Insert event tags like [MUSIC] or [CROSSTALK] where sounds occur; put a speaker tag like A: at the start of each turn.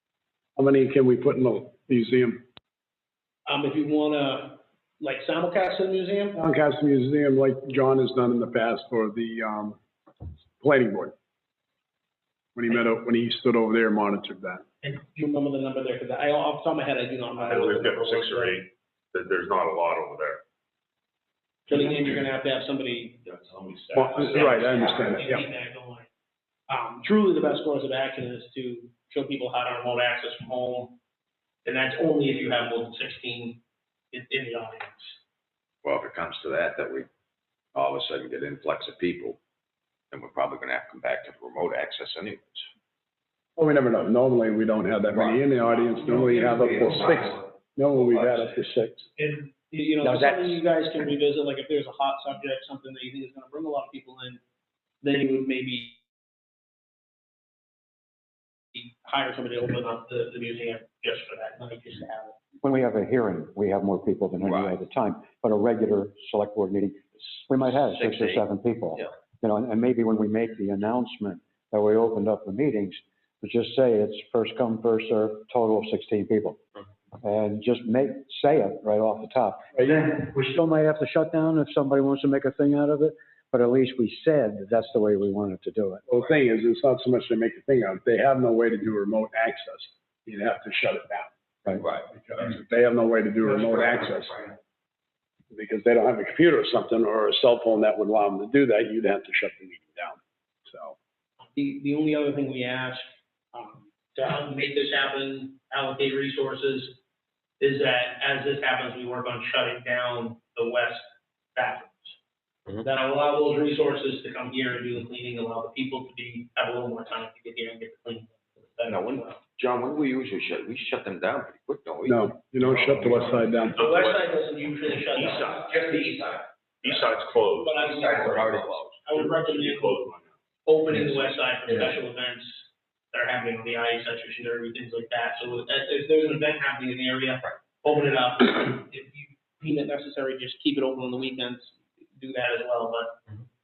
A: How many can we put in the museum?
B: Um, if you wanna, like simulcast in the museum,
A: Comcast Museum, like John has done in the past for the, um, planning board. When he met, up- when he stood over there and monitored that.
B: do you remember the number there? Cause I, off the top of my head, I do not
C: I know
B: remember.
C: we've got six or eight, there, there's not a lot over there.
B: But again, you're gonna have to have somebody.
A: Well, right, I understand that, yeah.
B: Um, truly the best course of action is to show people how to remote access from home. And that's only if you have more than sixteen in, in the audience.
D: Well, if it comes to that, that we all of a sudden get influx of people, then we're probably gonna have to come back to the remote access anyways.
A: Well, we never know. Normally, we don't have that many in the audience. Normally, we have up to six. Normally, we've had up to six.
B: And, you you know,
E: No,
B: it's
E: that's-
B: something you guys can revisit, like if there's a hot subject, something that you think is gonna bring a lot of people in, then you would maybe hire somebody to open up the, the museum just for that, night, just to have it.
E: When we have a hearing, we have more people than any
D: Right.
E: other time, but a regular select board meeting, we might have six or
D: Six, eight.
E: seven people.
D: Yeah.
E: You know, and and maybe when we make the announcement that we opened up the meetings, we just say it's first come, first served, total of 16 people. And just make, say it right off the top.
A: Right.
E: Then we still might have to shut down if somebody wants to make a thing out of it, but at least we said that that's the way we wanted to do it.
A: Well, the thing is, it's not so much they make a thing of, it. they have no way to do remote access. You'd have to shut it down.
D: Right.
A: Because if they have no way to do remote access, because they don't have a computer or something, or a cell phone that would allow them to do that, you'd have to shut the meeting down. So,
B: The, the only other thing we ask, um, to help make this happen, allocate resources, is that as this happens, we work on shutting down the west bathrooms.
D: Mhm.
B: That allow those resources to come here and do the cleaning, allow the people to be, have a little more time to get here and get the cleaning.
D: No, when- John, when we usually shut, we shut them down pretty quick, don't we?
A: no, you don't shut the west side down.
B: The west side doesn't usually shut
C: East
B: down,
C: side.
B: just the east side,
C: East side's closed.
B: but I would, I would recommend
C: It's closed right now.
B: opening the west side for
D: Yeah.
B: special events that are happening on the ice, such as derby, things like that. So uh, if, if there's an event happening in the area, open it
C: [CLEARS THROAT]
B: up. If you deem it necessary, just keep it open on the weekends, do that as well, but
C: Mm-hmm.